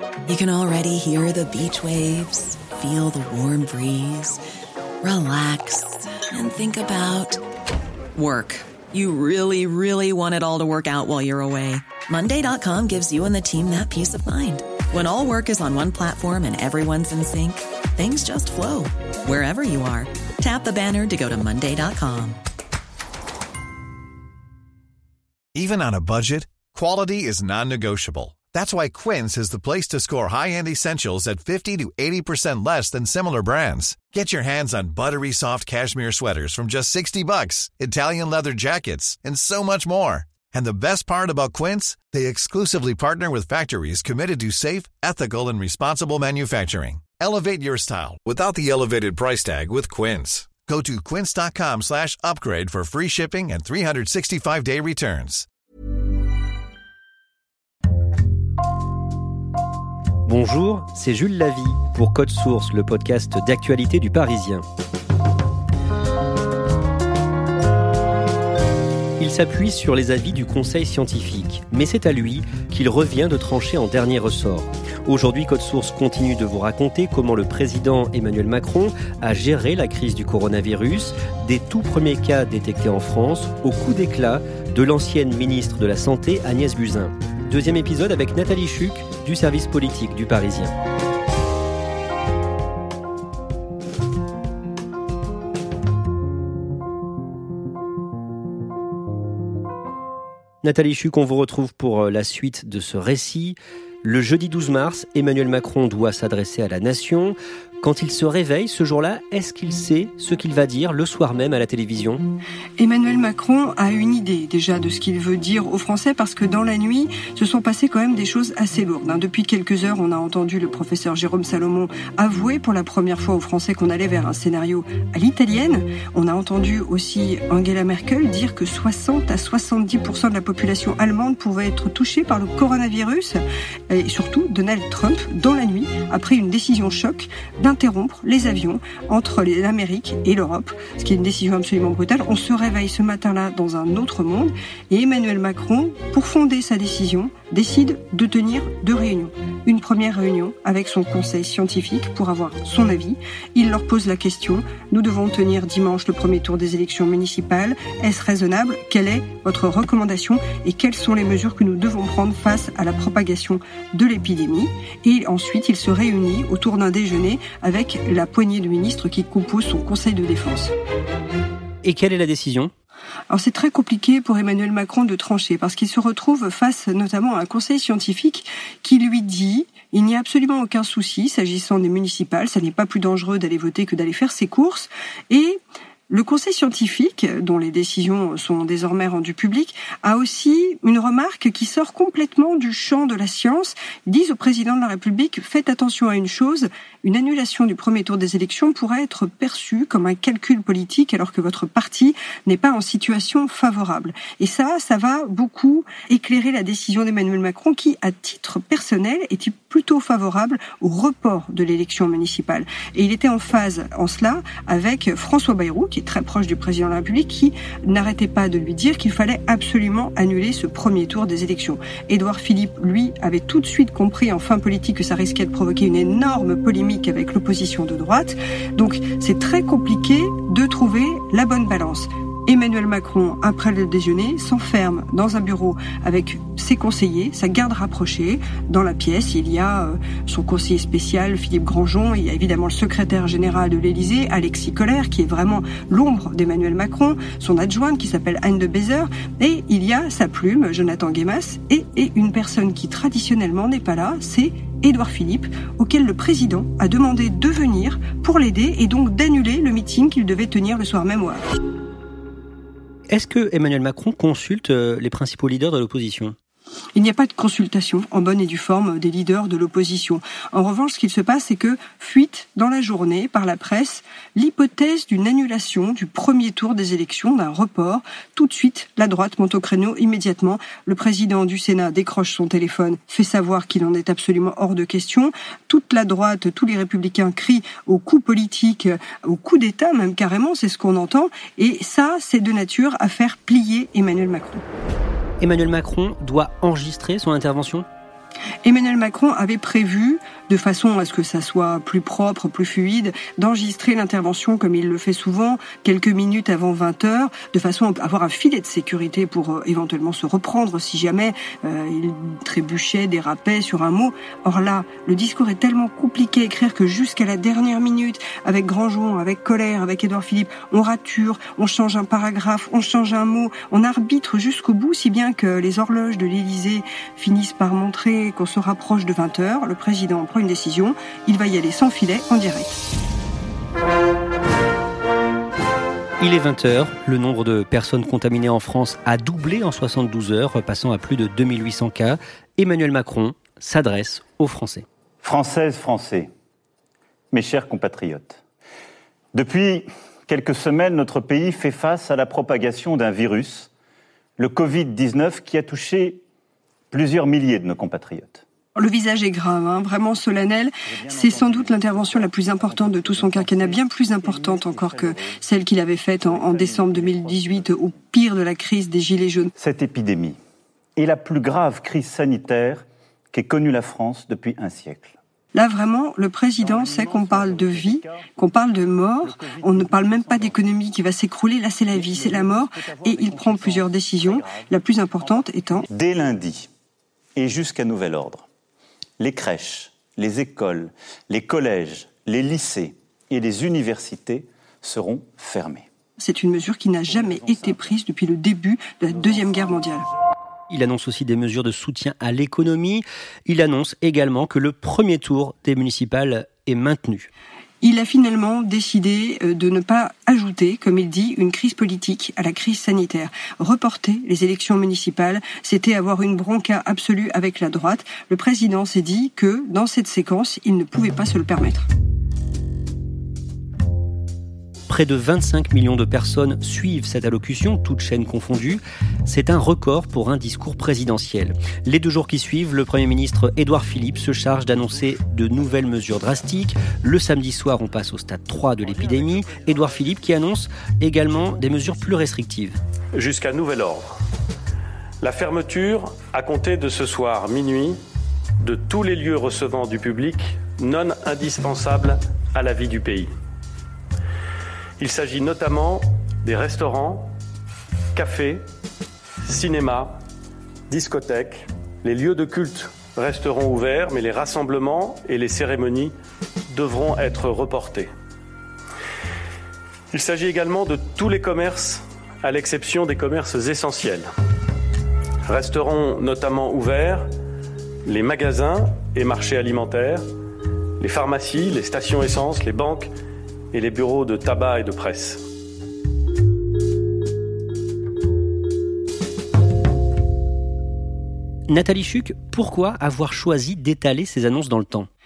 You can already hear the beach waves, feel the warm breeze, relax, and think about work. You really, really want it all to work out while you're away. Monday.com gives you and the team that peace of mind. When all work is on one platform and everyone's in sync, things just flow wherever you are. Tap the banner to go to Monday.com. Even on a budget, quality is non-negotiable. That's why Quince is the place to score high-end essentials at 50 to 80% less than similar brands. Get your hands on buttery soft cashmere sweaters from just 60 bucks, Italian leather jackets, and so much more. And the best part about Quince, they exclusively partner with factories committed to safe, ethical, and responsible manufacturing. Elevate your style without the elevated price tag with Quince. Go to quince.com slash upgrade for free shipping and 365-day returns. Bonjour, c'est Jules Lavie pour Code Source, le podcast d'actualité du Parisien. Il s'appuie sur les avis du Conseil scientifique, mais c'est à lui qu'il revient de trancher en dernier ressort. Aujourd'hui, Code Source continue de vous raconter comment le président Emmanuel Macron a géré la crise du coronavirus, des tout premiers cas détectés en France au coup d'éclat de l'ancienne ministre de la Santé Agnès Buzyn. Deuxième épisode avec Nathalie Chuc du service politique du Parisien. Nathalie Chuc, on vous retrouve pour euh, la suite de ce récit. Le jeudi 12 mars, Emmanuel Macron doit s'adresser à la nation. Quand il se réveille ce jour-là, est-ce qu'il sait ce qu'il va dire le soir même à la télévision? Emmanuel Macron a une idée déjà de ce qu'il veut dire aux Français parce que dans la nuit, se sont passées quand même des choses assez lourdes. Hein. Depuis quelques heures, on a entendu le professeur Jérôme Salomon avouer pour la première fois aux Français qu'on allait vers un scénario à l'italienne. On a entendu aussi Angela Merkel dire que 60 à 70% de la population allemande pouvait être touchée par le coronavirus. Et surtout, Donald Trump, dans la nuit, a pris une décision choc interrompre les avions entre l'Amérique et l'Europe, ce qui est une décision absolument brutale. On se réveille ce matin-là dans un autre monde et Emmanuel Macron, pour fonder sa décision, décide de tenir deux réunions. Une première réunion avec son conseil scientifique pour avoir son avis. Il leur pose la question, nous devons tenir dimanche le premier tour des élections municipales. Est-ce raisonnable? Quelle est votre recommandation? Et quelles sont les mesures que nous devons prendre face à la propagation de l'épidémie? Et ensuite, il se réunit autour d'un déjeuner avec la poignée de ministres qui composent son Conseil de défense. Et quelle est la décision? Alors c'est très compliqué pour Emmanuel Macron de trancher parce qu'il se retrouve face notamment à un conseil scientifique qui lui dit il n'y a absolument aucun souci s'agissant des municipales, ça n'est pas plus dangereux d'aller voter que d'aller faire ses courses et le Conseil scientifique, dont les décisions sont désormais rendues publiques, a aussi une remarque qui sort complètement du champ de la science. Ils disent au président de la République, faites attention à une chose, une annulation du premier tour des élections pourrait être perçue comme un calcul politique alors que votre parti n'est pas en situation favorable. Et ça, ça va beaucoup éclairer la décision d'Emmanuel Macron qui, à titre personnel, était plutôt favorable au report de l'élection municipale. Et il était en phase en cela avec François Bayrou, qui très proche du président de la République, qui n'arrêtait pas de lui dire qu'il fallait absolument annuler ce premier tour des élections. Édouard Philippe, lui, avait tout de suite compris en fin politique que ça risquait de provoquer une énorme polémique avec l'opposition de droite. Donc c'est très compliqué de trouver la bonne balance. Emmanuel Macron, après le déjeuner, s'enferme dans un bureau avec ses conseillers, sa garde rapprochée. Dans la pièce, il y a euh, son conseiller spécial, Philippe Grandjean, il y a évidemment le secrétaire général de l'Élysée, Alexis Collère, qui est vraiment l'ombre d'Emmanuel Macron, son adjointe qui s'appelle Anne de Bézer, et il y a sa plume, Jonathan Guémas, et, et une personne qui traditionnellement n'est pas là, c'est Édouard Philippe, auquel le président a demandé de venir pour l'aider et donc d'annuler le meeting qu'il devait tenir le soir même au Havre. Est-ce que Emmanuel Macron consulte euh, les principaux leaders de l'opposition? Il n'y a pas de consultation en bonne et due forme des leaders de l'opposition. En revanche, ce qu'il se passe, c'est que fuite dans la journée par la presse l'hypothèse d'une annulation du premier tour des élections, d'un report. Tout de suite, la droite monte au créneau immédiatement. Le président du Sénat décroche son téléphone, fait savoir qu'il en est absolument hors de question. Toute la droite, tous les républicains crient au coup politique, au coup d'État même carrément, c'est ce qu'on entend. Et ça, c'est de nature à faire plier Emmanuel Macron. Emmanuel Macron doit enregistrer son intervention Emmanuel Macron avait prévu, de façon à ce que ça soit plus propre, plus fluide, d'enregistrer l'intervention comme il le fait souvent, quelques minutes avant 20 heures, de façon à avoir un filet de sécurité pour euh, éventuellement se reprendre si jamais euh, il trébuchait, dérapait sur un mot. Or là, le discours est tellement compliqué à écrire que jusqu'à la dernière minute, avec Grandjean, avec Colère, avec Édouard Philippe, on rature, on change un paragraphe, on change un mot, on arbitre jusqu'au bout, si bien que les horloges de l'Élysée finissent par montrer qu'on se rapproche de 20h, le président prend une décision, il va y aller sans filet en direct. Il est 20h, le nombre de personnes contaminées en France a doublé en 72 heures, passant à plus de 2800 cas. Emmanuel Macron s'adresse aux Français. Françaises, Français, mes chers compatriotes, depuis quelques semaines, notre pays fait face à la propagation d'un virus, le Covid-19, qui a touché plusieurs milliers de nos compatriotes. Le visage est grave, hein, vraiment solennel. C'est sans doute l'intervention la plus importante de tout son quinquennat, bien plus importante encore que celle qu'il avait faite en, en décembre 2018, au pire de la crise des Gilets jaunes. Cette épidémie est la plus grave crise sanitaire qu'ait connue la France depuis un siècle. Là, vraiment, le président sait qu'on parle de vie, qu'on parle de mort. On ne parle même pas d'économie qui va s'écrouler. Là, c'est la vie, c'est la mort. Et il prend plusieurs décisions, la plus importante étant... Dès lundi, et jusqu'à nouvel ordre. Les crèches, les écoles, les collèges, les lycées et les universités seront fermés. C'est une mesure qui n'a jamais été prise depuis le début de la Deuxième Guerre mondiale. Il annonce aussi des mesures de soutien à l'économie. Il annonce également que le premier tour des municipales est maintenu il a finalement décidé euh, de ne pas ajouter, comme il dit, une crise politique à la crise sanitaire. Reporter les élections municipales, c'était avoir une bronca absolue avec la droite. Le président s'est dit que dans cette séquence, il ne pouvait pas se le permettre. Près de 25 millions de personnes suivent cette allocution, toutes chaînes confondues. C'est un record pour un discours présidentiel. Les deux jours qui suivent, le Premier ministre Édouard Philippe se charge d'annoncer de nouvelles mesures drastiques. Le samedi soir, on passe au stade 3 de l'épidémie. Édouard Philippe qui annonce également des mesures plus restrictives. Jusqu'à nouvel ordre. La fermeture, à compter de ce soir minuit, de tous les lieux recevant du public non indispensables à la vie du pays. Il s'agit notamment des restaurants, cafés, cinémas, discothèques. Les lieux de culte resteront ouverts, mais les rassemblements et les cérémonies devront être reportés. Il s'agit également de tous les commerces, à l'exception des commerces essentiels. Resteront notamment ouverts les magasins et marchés alimentaires, les pharmacies, les stations essence, les banques, et les bureaux de tabac et de presse. Nathalie Chuc, pourquoi avoir choisi d'étaler ces annonces dans le temps?